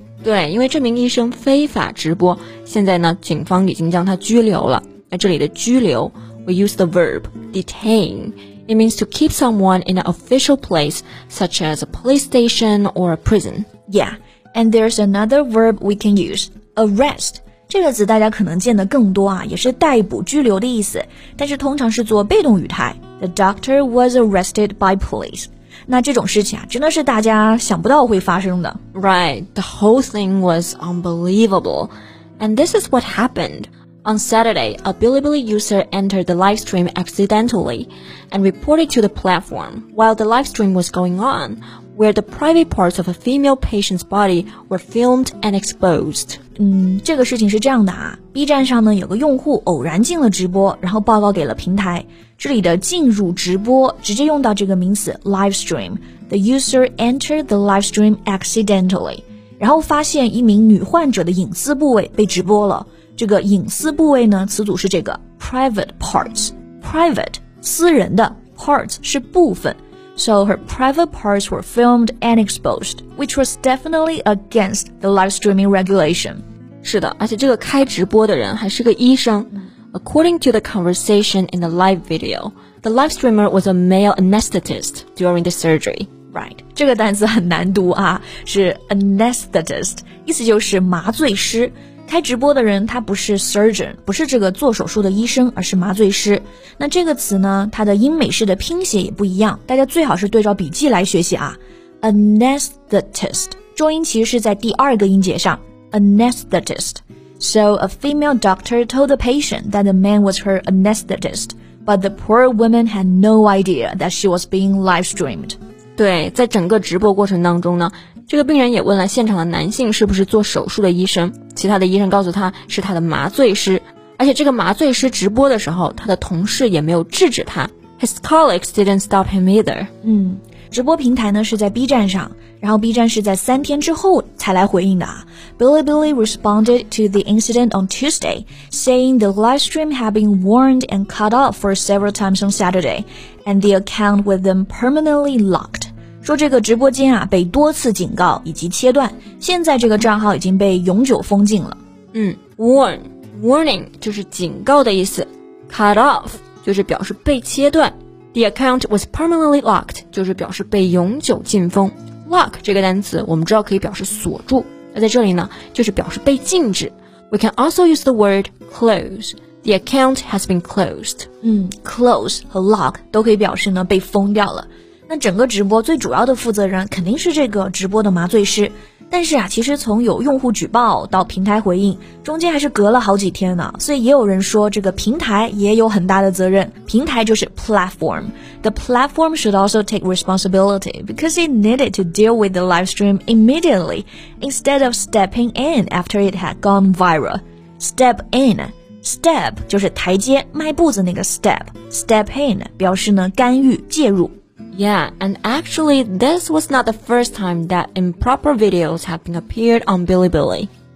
对，因为这名医生非法直播，现在呢，警方已经将他拘留了。那这里的拘留，we use the verb detain。it means to keep someone in an official place, such as a police station or a prison. Yeah, and there's another verb we can use, arrest. 这个词大家可能见得更多啊，也是逮捕、拘留的意思，但是通常是做被动语态。The doctor was arrested by police. 那这种事情啊，真的是大家想不到会发生。的 Right, the whole thing was unbelievable, and this is what happened. On Saturday, a Bilibili user entered the livestream accidentally and reported to the platform while the livestream was going on, where the private parts of a female patient's body were filmed and exposed. 嗯，这个事情是这样的啊，B 站上呢有个用户偶然进了直播，然后报告给了平台。这里的进入直播直接用到这个名词 live stream。The user entered the live stream accidentally，然后发现一名女患者的隐私部位被直播了。这个隐私部位呢，词组是这个 private parts，private 私人的 parts 是部分。So her private parts were filmed and exposed, which was definitely against the live streaming regulation. 是的，而且这个开直播的人还是个医生。According to the conversation in the live video, the live streamer was a male anesthetist during the surgery. Right. 这个单词很难读啊，是 anesthetist，意思就是麻醉师。开直播的人他不是 surgeon，不是这个做手术的医生，而是麻醉师。那这个词呢，它的英美式的拼写也不一样，大家最好是对照笔记来学习啊。Anesthetist，重音其实是在第二个音节上。Anesthetist。So a female doctor told the patient that the man was her anesthetist, but the poor woman had no idea that she was being live streamed. 对，在整个直播过程当中呢，这个病人也问了现场的男性是不是做手术的医生，其他的医生告诉他是他的麻醉师，而且这个麻醉师直播的时候，他的同事也没有制止他，His colleagues didn't stop him either。嗯，直播平台呢是在 B 站上，然后 B 站是在三天之后才来回应的啊。Bilibili responded to the incident on Tuesday, saying the live stream had been warned and cut off for several times on Saturday, and the account was then permanently locked. 说这个直播间啊被多次警告以及切断，现在这个账号已经被永久封禁了。嗯，warn warning 就是警告的意思，cut off 就是表示被切断。The account was permanently locked，就是表示被永久禁封。Lock 这个单词我们知道可以表示锁住，那在这里呢，就是表示被禁止。We can also use the word close. The account has been closed. 嗯，close 和 lock 都可以表示呢被封掉了。那整个直播最主要的负责人肯定是这个直播的麻醉师。但是啊，其实从有用户举报到平台回应，中间还是隔了好几天呢。所以也有人说，这个平台也有很大的责任。平台就是 platform。The platform should also take responsibility because it needed to deal with the live stream immediately instead of stepping in after it had gone viral. Step in。Step 就是台阶、迈步子那个 step。Step in 表示呢干预、介入。Yeah, and actually, this was not the first time that improper videos have been appeared on Bilibili.